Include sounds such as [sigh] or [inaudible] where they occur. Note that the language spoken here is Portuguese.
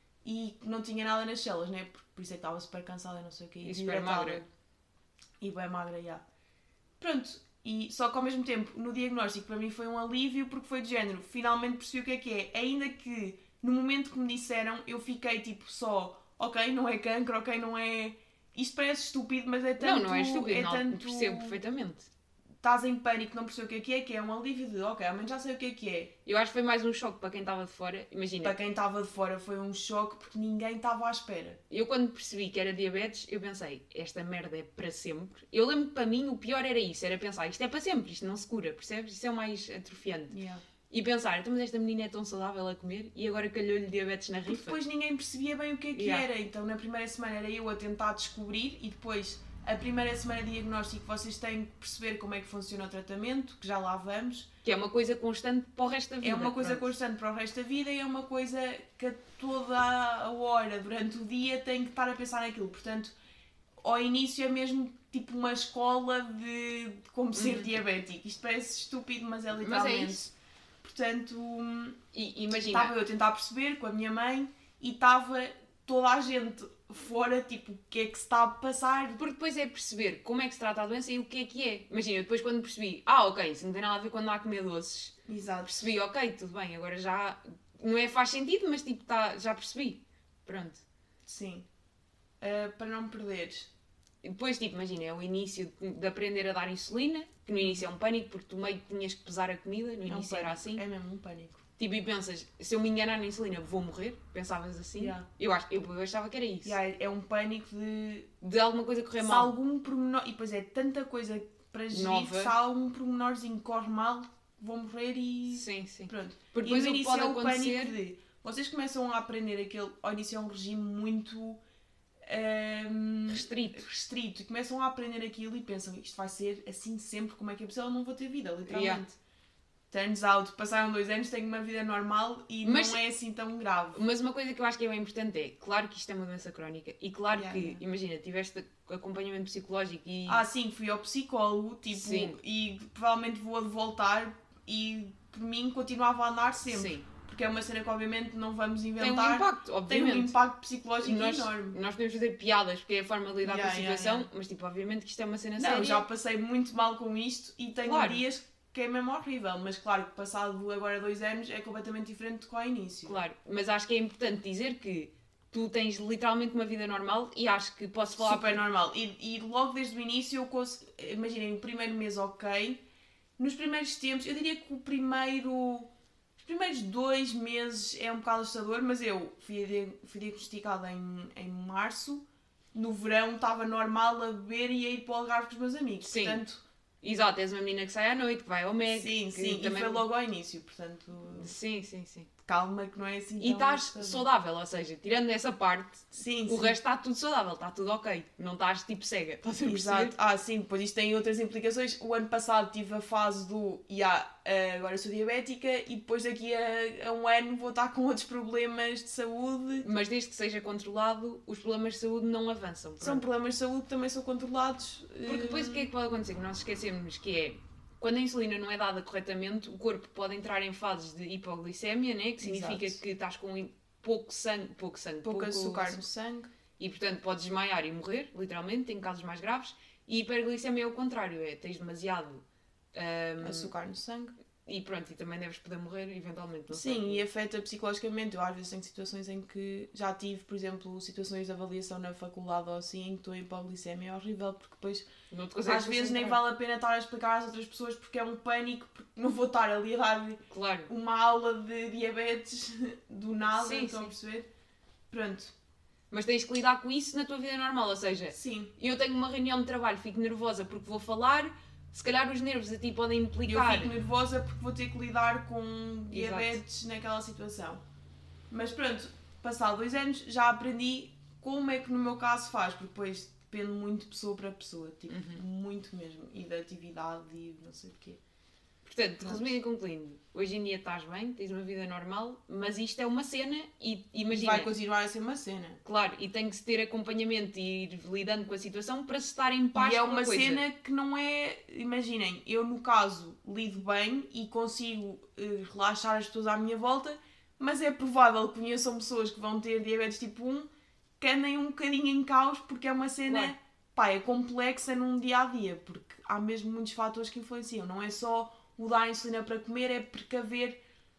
E não tinha nada nas células, né? Por, por isso é que estava super cansada, e não sei o quê. E super desidratada. magra. E bem magra, já. Pronto, e só que ao mesmo tempo, no diagnóstico, para mim foi um alívio, porque foi de género, finalmente percebi o que é que é. Ainda que, no momento que me disseram, eu fiquei tipo só, ok, não é cancro, ok, não é... Isto parece estúpido, mas é tanto... não, não é estúpido. é não, tanto Percebo perfeitamente. Estás em pânico, não percebes o que é que é, que é um alívio de, ok, ao menos já sei o que é que é. Eu acho que foi mais um choque para quem estava de fora. Imagina, Para quem estava de fora foi um choque porque ninguém estava à espera. Eu quando percebi que era diabetes, eu pensei, esta merda é para sempre. Eu lembro que para mim o pior era isso, era pensar, isto é para sempre, isto não se cura, percebes? Isso é o mais atrofiante. E pensar, então, mas esta menina é tão saudável a comer e agora calhou-lhe diabetes na Porque rifa. depois ninguém percebia bem o que é que Yeah. era. Então na primeira semana era eu a tentar descobrir e depois a primeira semana de diagnóstico vocês têm que perceber como é que funciona o tratamento, que já lá vamos. Que é uma coisa constante para o resto da vida. É uma coisa Uhum. pronto. constante para o resto da vida e é uma coisa que a toda a hora, durante o dia, tem que estar a pensar naquilo. Portanto, ao início é mesmo tipo uma escola de, de como ser diabético. Isto parece estúpido, mas é literalmente. Uhum. isso. Portanto, hum, E imagina, Estava eu a tentar perceber com a minha mãe e estava toda a gente fora, tipo, o que é que se está a passar? Porque depois é perceber como é que se trata a doença e o que é que é. Imagina, depois quando percebi, ah, ok, isso não tem nada a ver quando há a comer doces. Exato. Percebi, ok, tudo bem, agora já. Não é faz sentido, mas tipo, tá, já percebi. Pronto. Sim. Ah, para não me perderes. E depois, tipo, imagina, é o início de de aprender a dar insulina, que no início é um pânico, porque tu meio que tinhas que pesar a comida, no É um início era pânico. assim. É mesmo um pânico. Tipo, e pensas, se eu me enganar na insulina, vou morrer. Pensavas assim. Yeah. Eu, acho, eu, eu achava que era isso. Yeah, é um pânico de De alguma coisa correr se mal. algum pormenor. E depois é tanta coisa para gerir Nova. que se há um pormenorzinho que corre mal, vou morrer e. Sim, sim. Pronto. Porque E depois no o que início pode é o acontecer. pânico de. Vocês começam a aprender aquele. Ao início é um regime muito. ahm, Restrito. restrito e começam a aprender aquilo e pensam isto vai ser assim sempre, como é que é possível? Eu não vou ter vida, literalmente. Yeah. Turns out, passaram dois anos, tenho uma vida normal e Mas- não é assim tão grave. Mas uma coisa que eu acho que é bem importante é, claro que isto é uma doença crónica e claro Yeah, que, yeah. imagina, tiveste acompanhamento psicológico e Ah, sim, fui ao psicólogo, tipo, Sim. e provavelmente vou voltar e por mim continuava a andar sempre. sim, Porque é uma cena que obviamente não vamos tem um inventar. impacto, Tem um obviamente. impacto psicológico nós, enorme. nós podemos fazer piadas porque é a forma de lidar com a Yeah, yeah, situação, yeah. mas tipo, obviamente que isto é uma cena Não, séria. eu já passei muito mal com isto e tenho Claro. dias que é mesmo horrível, mas claro que passado agora dois anos é completamente diferente do que ao início. Claro, mas acho que é importante dizer que tu tens literalmente uma vida normal e acho que posso falar Super é normal. E, e logo desde o início eu consegui. Imaginem, o primeiro mês ok. Nos primeiros tempos, eu diria que o primeiro. Os primeiros dois meses é um bocado assustador, mas eu fui, di- fui diagnosticada em, em março. No verão estava normal a beber e a ir para o Algarve com os meus amigos. Sim. Portanto, Exato, és uma menina que sai à noite, que vai ao médico. sim, que sim. E também- foi logo ao início. Portanto, Sim, sim, sim. calma que não é assim E tão estás assustador. saudável, ou seja, tirando essa parte, Sim, O sim. resto está tudo saudável, está tudo ok. Não estás tipo cega, estás a perceber? Exato. Ah, sim, depois isto tem outras implicações. O ano passado tive a fase do "Ya, eh, agora sou diabética e depois daqui a, a um ano vou estar com outros problemas de saúde. Mas desde que seja controlado, os problemas de saúde não avançam. pronto. São problemas de saúde que também são controlados. eh, Porque depois o que é que pode acontecer? Que nós esquecemos que é quando a insulina não é dada corretamente, o corpo pode entrar em fases de hipoglicemia, né? que significa Exato. que estás com in- pouco sangue, pouco sangue, pouco açúcar no aç- sangue. E portanto podes desmaiar e morrer, literalmente, em casos mais graves. E hiperglicemia é o contrário, é tens demasiado. ahm, Açúcar no sangue. e pronto, e também deves poder morrer eventualmente. Não Sim, sei. e afeta psicologicamente. Eu às vezes tenho situações em que já tive, por exemplo, situações de avaliação na faculdade ou assim, em que estou em hipoglicemia é horrível, porque depois não te às consegues vezes nem concentrar. vale a pena estar a explicar às outras pessoas porque é um pânico, porque não vou estar ali a dar Claro. uma aula de diabetes [laughs] do nada, Sim, estão a sim. perceber? Pronto, Mas tens que lidar com isso na tua vida normal, ou seja, sim. eu tenho uma reunião de trabalho, fico nervosa porque vou falar, se calhar os nervos a ti podem Eu implicar. fico nervosa porque vou ter que lidar com diabetes naquela situação. Mas pronto, passado dois anos já aprendi como é que no meu caso faz, porque depois depende muito de pessoa para pessoa, tipo, Uhum. muito mesmo, e da atividade e não sei o quê. Portanto, resumindo e concluindo, hoje em dia estás bem, tens uma vida normal, mas isto é uma cena e Mas imagina, vai continuar a ser uma cena. claro, e tem que se ter acompanhamento e ir lidando com a situação para se estar em paz e é com uma a coisa. cena que não é. Imaginem, eu no caso lido bem e consigo eh, relaxar as pessoas à minha volta, mas é provável que conheçam pessoas que vão ter diabetes tipo 1 que andem um bocadinho em caos porque é uma cena. Claro. Pá, é complexa num dia a dia, porque há mesmo muitos fatores que influenciam. Não é só o dar insulina para comer, é precaver